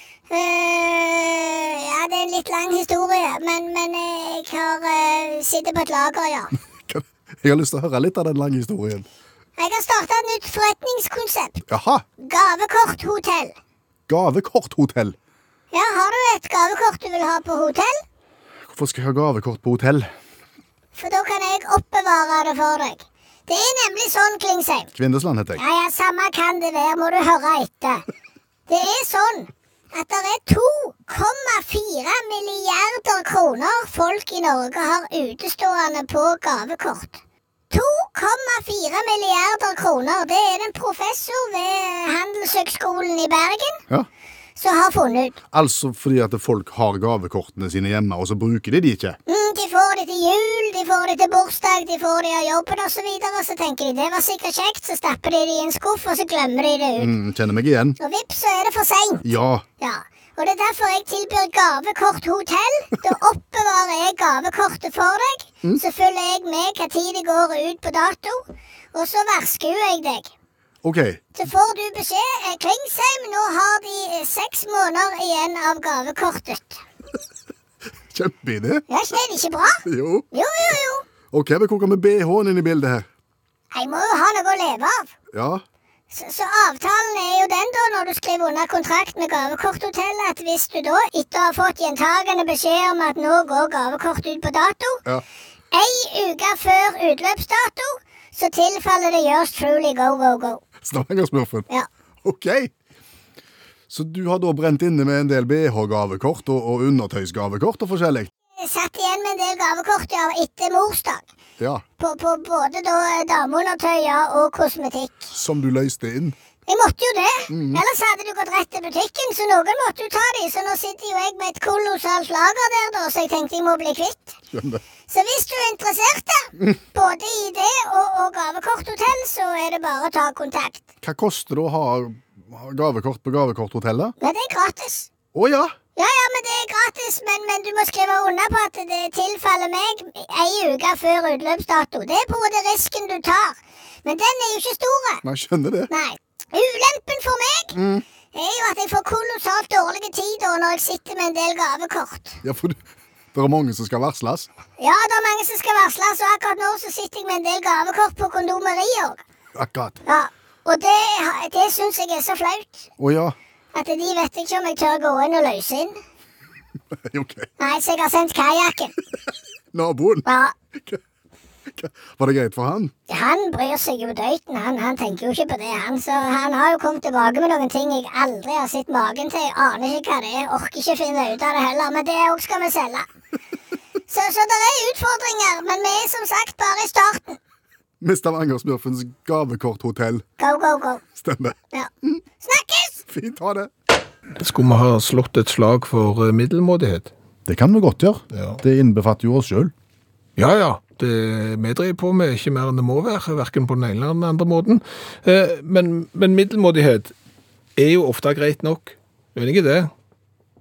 Eh, ja, det er en litt lang historie, men, men eh, jeg har uh, sitter på et lager, ja. Kan- Jeg har lyst til å høre litt av den lange historien. Jeg har starta et nytt forretningskonsept. Jaha! Gavekorthotell. Gavekorthotell. Ja, har du et gavekort du vil ha på hotell? Hvorfor skal jeg ha gavekort på hotell? For da kan jeg oppbevare det for deg. Det er nemlig sånn, Klingsheim. Kvindesland heter jeg. Ja, ja, samme kan det være, må du høre etter. Det er sånn at det er 2,4 milliarder kroner folk i Norge har utestående på gavekort. 2,4 milliarder kroner, det er det en professor ved Handelshøgskolen i Bergen Ja. som har funnet ut. Altså fordi at folk har gavekortene sine hjemme, og så bruker de de ikke. Mm, de får det til jul, de får det til bursdag, de får det av jobben osv. Så, videre, så tenker de det var sikkert kjekt, så stapper de det i en skuff, og så glemmer de det ut. Mm, kjenner meg igjen. Og vips, så er det for seint. Ja. Ja. Og det er derfor jeg tilbyr gavekort hotell. Da oppbevarer jeg gavekortet for deg. Så følger jeg med hva tid det går ut på dato, og så varskuer jeg deg. OK. Så får du beskjed. eh, Klingsheim, nå har de eh, seks måneder igjen av gavekortet. Kjempeidé. Ja, er det ikke bra? Jo. Jo, jo, jo. OK, men hvor kommer BH-en inn i bildet her? Jeg må jo ha noe å leve av. Ja. Så, så avtalen er jo den, da, når du skriver under kontrakt med gavekorthotellet, at hvis du da, etter å ha fått gjentagende beskjed om at nå går gavekortet ut på dato, ja. ei uke før utløpsdato, så tilfaller det yours truly go, go, go. Stavanger-smurfen. Ja. OK. Så du har da brent inne med en del BH-gavekort og, og undertøysgavekort og forskjellig? Jeg satt igjen med en del gavekort ja, etter morsdag. Ja. På, på både da dameundertøyer og kosmetikk. Som du løste inn? Jeg måtte jo det, ellers hadde du gått rett til butikken, så noen måtte jo ta de, så nå sitter jo jeg med et kolossalt lager der, da, så jeg tenkte jeg må bli kvitt. Skjønner. Så hvis du er interessert, da, både i det og, og gavekorthotell, så er det bare å ta kontakt. Hva koster det å ha ha gavekort på gavekorthotellet? Men det er gratis. Å ja! Ja, ja, men det er gratis, men, men du må skrive under på at det tilfaller meg ei uke før utløpsdato. Det er på en måte risken du tar, men den er jo ikke store. Nei, jeg skjønner det. Nei. Ulempen for meg er jo at jeg får kolossalt dårlige tider når jeg sitter med en del gavekort. Ja, for du, det er mange som skal varsles. Ja, det er mange som skal varsles, og akkurat nå så sitter jeg med en del gavekort på kondomerier. Akkurat. Ja, og det, ha- det syns jeg er så flaut. Å ja. At de vet ikke om jeg tør gå inn og løse inn. OK. Nei, så jeg har sendt kajakken. Naboen. Ja, Hva- Var det greit for han? han bryr seg jo døyten. Han, han tenker jo ikke på det, han. Så han har jo kommet tilbake med noen ting jeg aldri har sett magen til. Jeg aner ikke hva det er. Orker ikke finne ut av det heller. Men det òg skal vi selge. Så, så det er utfordringer, men vi er som sagt bare i starten. Med Stavanger-smurfens gavekorthotell. Go, go, go. Stemmer. Ja. Snakkes! Fint, ha det. Skulle vi ha slått et slag for eh, middelmådighet? Det kan vi godt gjøre. Ja. Det innbefatter jo oss sjøl. Ja, ja. Det vi driver på med, er ikke mer enn det må være, verken på den ene eller den andre måten. Eh, Men, men middelmådighet er jo ofte greit nok. Enig i det?